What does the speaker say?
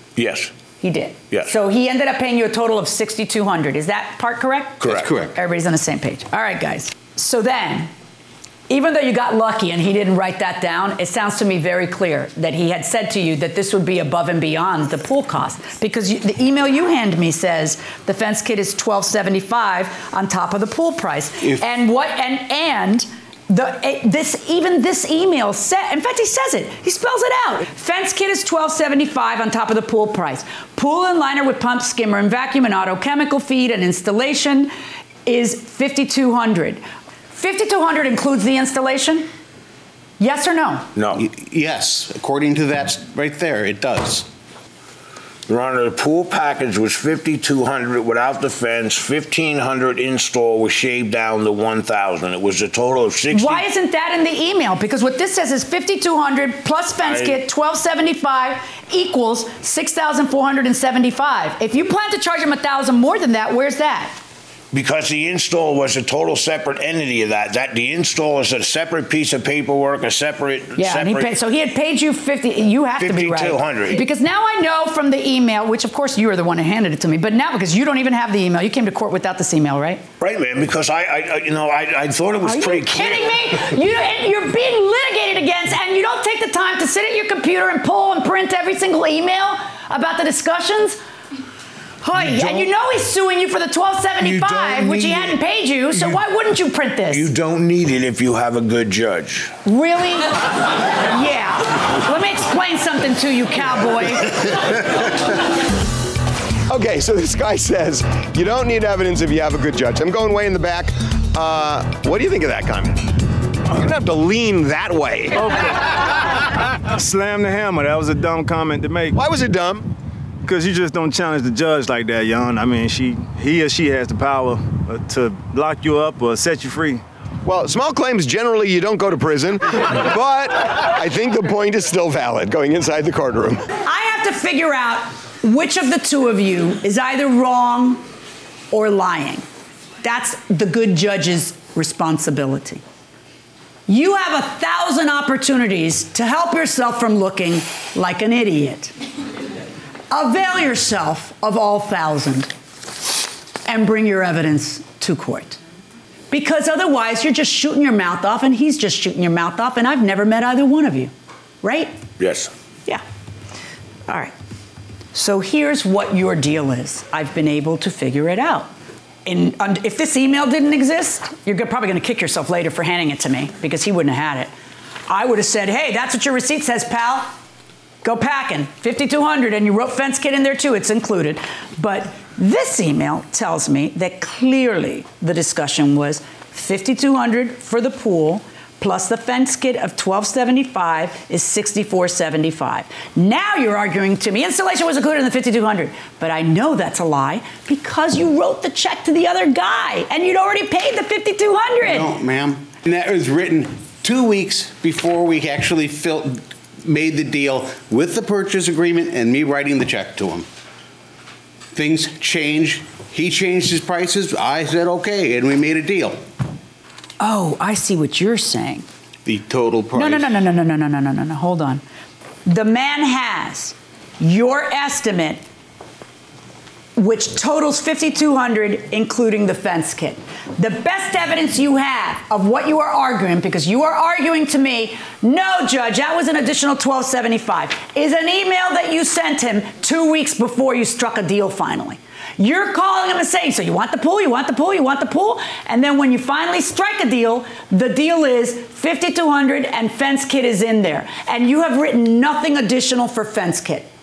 Yes. He did. Yes. So he ended up paying you a total of 6200. Is that part correct? Correct. That's correct. Everybody's on the same page. All right, guys. So then, even though you got lucky and he didn't write that down, it sounds to me very clear that he had said to you that this would be above and beyond the pool cost because you, the email you hand me says the fence kit is 1275 on top of the pool price. If- and what and and the eh, this even this email said in fact he says it. He spells it out. Fence kit is 1275 on top of the pool price. Pool and liner with pump skimmer and vacuum and auto chemical feed and installation is 5200 5200 includes the installation? Yes or no? No. Y- Yes, according to that right there, it does. Your Honor, the pool package was 5200 without the fence, 1500 install was shaved down to 1000. It was a total of 60. why isn't that in the email because what this says is 5200 plus fence I- kit 1275 equals 6475 if you plan to charge him a thousand more than that where's that Because the install was a total separate entity of that. That the install is a separate piece of paperwork, a separate. Yeah, and he paid, so he had paid you fifty. You have to be right 5,200. because now I know from the email, which of course you are the one who handed it to me. But now because you don't even have the email, you came to court without this email, right? Right, man. Because I, I, you know, I, I thought it was Are pretty you clear. kidding me? You, you're being litigated against, and you don't take the time to sit at your computer and pull and print every single email about the discussions. Hoy, and you know he's suing you for the 1275, don't which he need hadn't it. paid you. So You- why wouldn't you print this? You don't need it if you have a good judge. Really? yeah. Let me explain something to you, cowboy. Okay, so this guy says you don't need evidence if you have a good judge. I'm going way in the back. Uh, what do you think of that comment? You're gonna have to lean that way. Okay. Slam the hammer. That was a dumb comment to make. Why was it dumb? Because you just don't challenge the judge like that, Yon. I mean, she, he or she has the power uh, to lock you up or set you free. Well, small claims generally you don't go to prison, but I think the point is still valid going inside the courtroom. I have to figure out which of the two of you is either wrong or lying. That's the good judge's responsibility. You have a thousand opportunities to help yourself from looking like an idiot. Avail yourself of all thousand and bring your evidence to court. Because otherwise, you're just shooting your mouth off, and he's just shooting your mouth off, and I've never met either one of you. Right? Yes. Yeah. All right. So here's what your deal is. I've been able to figure it out. in, un- if this email didn't exist, you're probably going to kick yourself later for handing it to me because he wouldn't have had it. I would have said, hey, that's what your receipt says, pal. Go packing. 5200 and you wrote fence kit in there too. It's included. But this email tells me that clearly the discussion was 5200 for the pool plus the fence kit of 1275 is 6475 now you're arguing to me installation was included in the 5200 but i know that's a lie because you wrote the check to the other guy and you'd already paid the 5200 No, ma'am. And that was written two weeks before we actually filled, made the deal with the purchase agreement and me writing the check to him. Things changed. He changed his prices. I said, okay, and we made a deal. oh i see what you're saying The total price. No, no, no, no, no, no, no, no, no, no, no, no. Hold on. The man has your estimate, which totals 5,200, including the fence kit. The best evidence you have of what you are arguing, because you are arguing to me, no, Judge, that was an additional 1275, is an email that you sent him two weeks before you struck a deal finally. You're calling him and saying, so you want the pool, you want the pool, you want the pool? And then when you finally strike a deal, the deal is 5200 and fence kit is in there. And you have written nothing additional for fence kit.